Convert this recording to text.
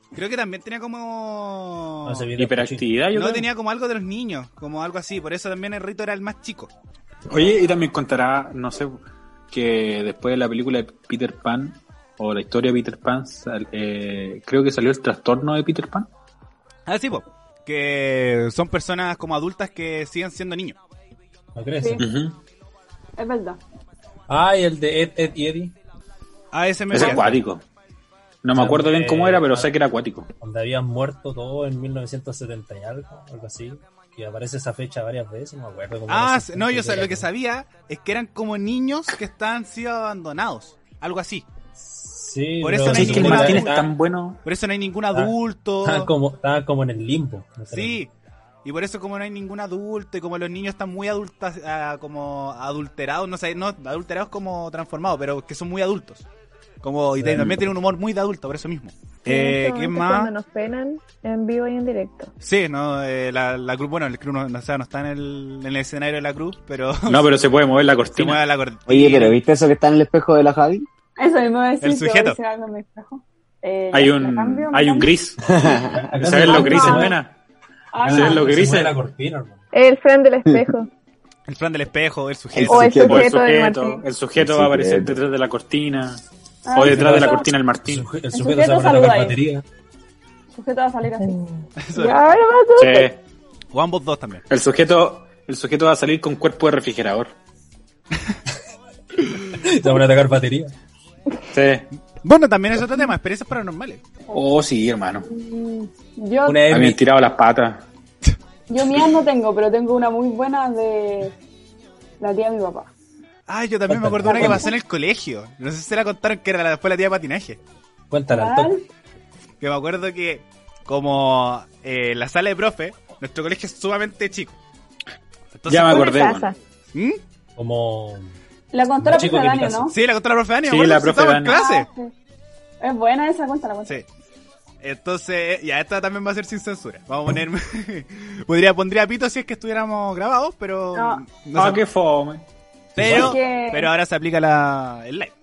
Creo que también tenía como... No Ah, se vio. Hiperactividad, yo No, creo. tenía como algo de los niños, como algo así. Por eso también el rito era el más chico. Oye, y también contará, no sé, que después de la película de Peter Pan, o la historia de Peter Pan, sal- eh, creo que salió el trastorno de Peter Pan. Así, pues. Que son personas como adultas que siguen siendo niños. No crece. Sí. Es verdad. Ah, y el de Ed, Ed y Eddie, Ah, ese me Es decía. acuático. No me acuerdo bien cómo era, pero sé que era acuático. Pues donde habían muerto todos en 1970 y algo, algo así. Que aparece esa fecha varias veces, no me acuerdo cómo Ah, era esa no, yo fecha, sab- era lo que como- sabía es que eran como niños que estaban sido abandonados. Algo así. Sí, Por pero eso no hay Sí, es que el ninguna- Martín es estaban- tan bueno. Por eso no hay ningún Estaban- adulto. estaban como, estaban como en el limbo. no sé. Sí. Y por eso como no hay ningún adulto y como los niños están muy adultas, ah, como adulterados, no sé, no, adulterados como transformados, pero que son muy adultos. Como, y Sí. también tienen un humor muy de adulto, por eso mismo. Sí, en Eh, estos ¿Quién momentos más? Cuando nos penan en vivo y en directo. Sí, no, eh, la, la cruz, bueno, el cruz no, no, o sea, no está en el, en el escenario de la cruz, pero No, pero se puede mover la se mueve cortina. la cortina. Oye, pero ¿viste eso que está en el espejo de la Javi? Eso mismo iba a decir. El te voy a sujeto. decir algo en mi espejo. Eh, Hay ya, ¿me cambio? un, ¿Me hay un cambio? gris. Acá ¿Sabes se- lo gris, Ah. buena? Ah, Se ven no. los se grises. mueve la cortina, hermano. El Fran del espejo. El plan del espejo, el sujeto. O el sujeto. O Pues el sujeto de sujeto, Martín. el sujeto va a aparecer detrás de la cortina. O Ah, detrás de la eso- cortina el El Martín. suje- el sujeto sujeto se va a poner saluda la ahí. batería. El sujeto va a salir así. Eso. Ya, ahora va tú. Sí. O ambos dos también. El sujeto, el sujeto va a salir con cuerpo de refrigerador. Se van a atacar batería. Sí. Bueno, también es otro tema, experiencias paranormales. Oh, sí, hermano. Mm, Yo, Una A mí Em, me M. tirado las patas. yo mías no tengo, pero tengo una muy buena de la tía de mi papá. Ah, yo también me acuerdo de una que pasó en el colegio. No sé si se la contaron que era la, fue la tía de patinaje. Cuéntala, al ¿Cuál? toque. Que me acuerdo que, como eh, la sala de profe, nuestro colegio es sumamente chico. Entonces, Ya me Una acordé. casa. bueno. ¿Mm? Como. La contó la Un chico profe que Dani, imita ¿no? Sí, la contó la profe Dani. me Sí, acuerdo, la si profe estábamos en Dani. clase. Ah, sí. Es buena esa, cuéntala, cuéntala. Sí. Entonces, eh, ya esta también va a ser sin censura. Vamos a poner. podría, pondría pito si es que estuviéramos grabados, pero. No. no ah, se- qué fome. pero, Porque- pero ahora se aplica la, el live.